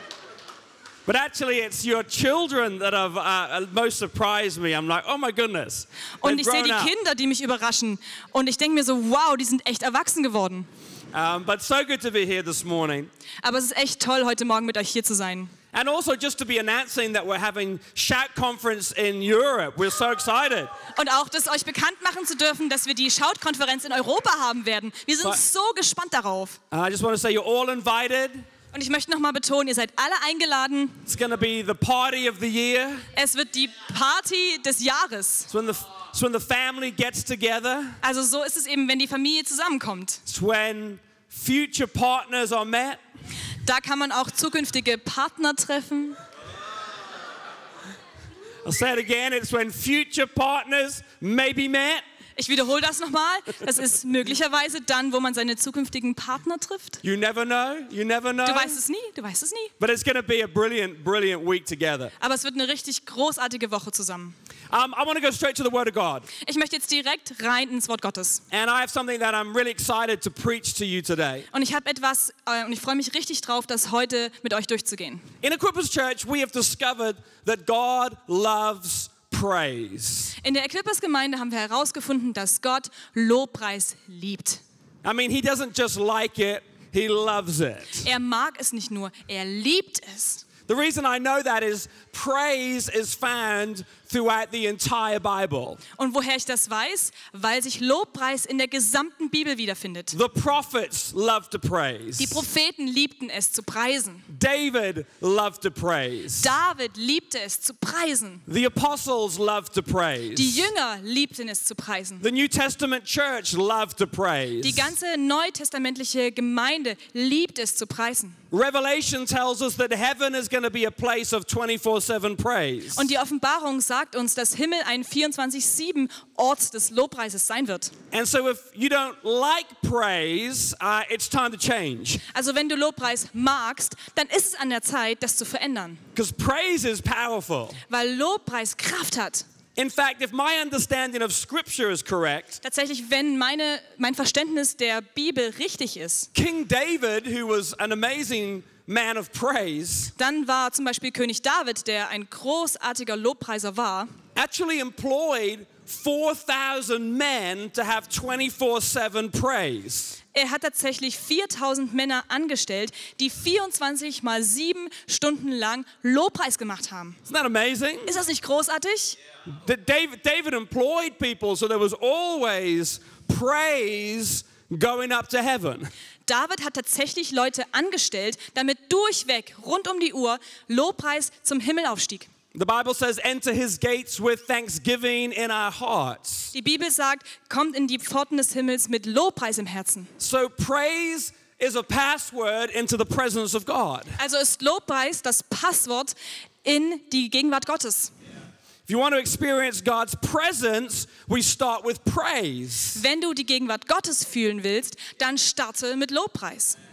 But actually, it's your children that have uh, most surprised me. I'm like, oh my goodness. Und they've ich sehe grown die up. Kinder, die mich überraschen. Und ich denke mir so, wow, die sind echt erwachsen geworden. Um, but so good to be here this morning. Aber es ist echt toll, heute Morgen mit euch hier zu sein. And also just to be announcing that we're having Shout Conference in Europe. We're so excited. Und auch, das euch bekannt machen zu dürfen, dass wir die Shout-Konferenz in Europa haben werden. Wir sind Was? so gespannt darauf. Uh, I just want to say you're all invited. Und ich möchte nochmal betonen, ihr seid alle eingeladen. It's going to be the party of the year. Es wird die Party des Jahres. It's when the it's when the family gets together. Also so ist es eben, wenn die Familie zusammenkommt. It's when future partners are met. Da kann man auch zukünftige Partner treffen. I'll say it again. It's when future partners may be met. Ich wiederhole das nochmal. Das ist möglicherweise dann, wo man seine zukünftigen Partner trifft. You never know. You never know. Du weißt es nie, du weißt es nie. But it's going to be a brilliant, brilliant week together. Aber es wird eine richtig großartige Woche zusammen. Um, I want to go straight to the Word of God, Ich möchte jetzt direkt rein ins Wort Gottes. and I have something that I'm really excited to preach to you today. Und ich habe etwas, äh, und ich freue mich richtig drauf, das heute mit euch durchzugehen. In Equippers Church, we have discovered that God loves praise. In der Equippers Gemeinde haben wir herausgefunden, dass Gott Lobpreis liebt. I mean, He doesn't just like it; He loves it. Er mag es nicht nur, er liebt es. The reason I know that is praise is found throughout the entire Bible. Und woher ich das weiß? Weil sich Lobpreis in der gesamten Bibel wiederfindet. The prophets love to Die praise. Propheten liebten es zu preisen. David loved to praise. David liebte es zu preisen. The apostles loved to Die praise. Jünger liebten es zu preisen. The New Testament church loved to Die praise. ganze neutestamentliche Gemeinde liebt es zu preisen. Revelation tells us that heaven is going to be a place of 24/7 praise. Und die Offenbarung sagt uns, dass Himmel ein 24-7 Ort des Lobpreises sein wird. And so if you don't like praise, uh, it's time to change Also wenn du Lobpreis magst, dann ist es an der Zeit, das zu verändern. because praise is powerful. Weil Lobpreis Kraft hat. In fact, if my understanding of scripture is correct, Tatsächlich, wenn meine, mein Verständnis der Bibel richtig ist, King David, who was an amazing man of praise, dann war zum Beispiel König David, der ein großartiger Lobpreiser war, actually employed 4,000 men to have 24 7 praise. Er hat tatsächlich 4000 Männer angestellt, die 24 mal 7 Stunden lang Lobpreis gemacht haben. Isn't that amazing? Ist das nicht großartig? That David, David employed people, so there was always praise going up to heaven. David hat tatsächlich Leute angestellt, damit durchweg rund um die Uhr Lobpreis zum Himmel aufstieg. The Bible says, enter his gates with thanksgiving in our hearts. Die Bibel sagt, kommt in die Pforten des Himmels mit Lobpreis im Herzen. So praise is a password into the presence of God. Also ist Lobpreis das Passwort in die Gegenwart Gottes. If you want to experience God's presence, we start with praise. Wenn du die Gegenwart Gottes fühlen willst, dann starte mit Lobpreis.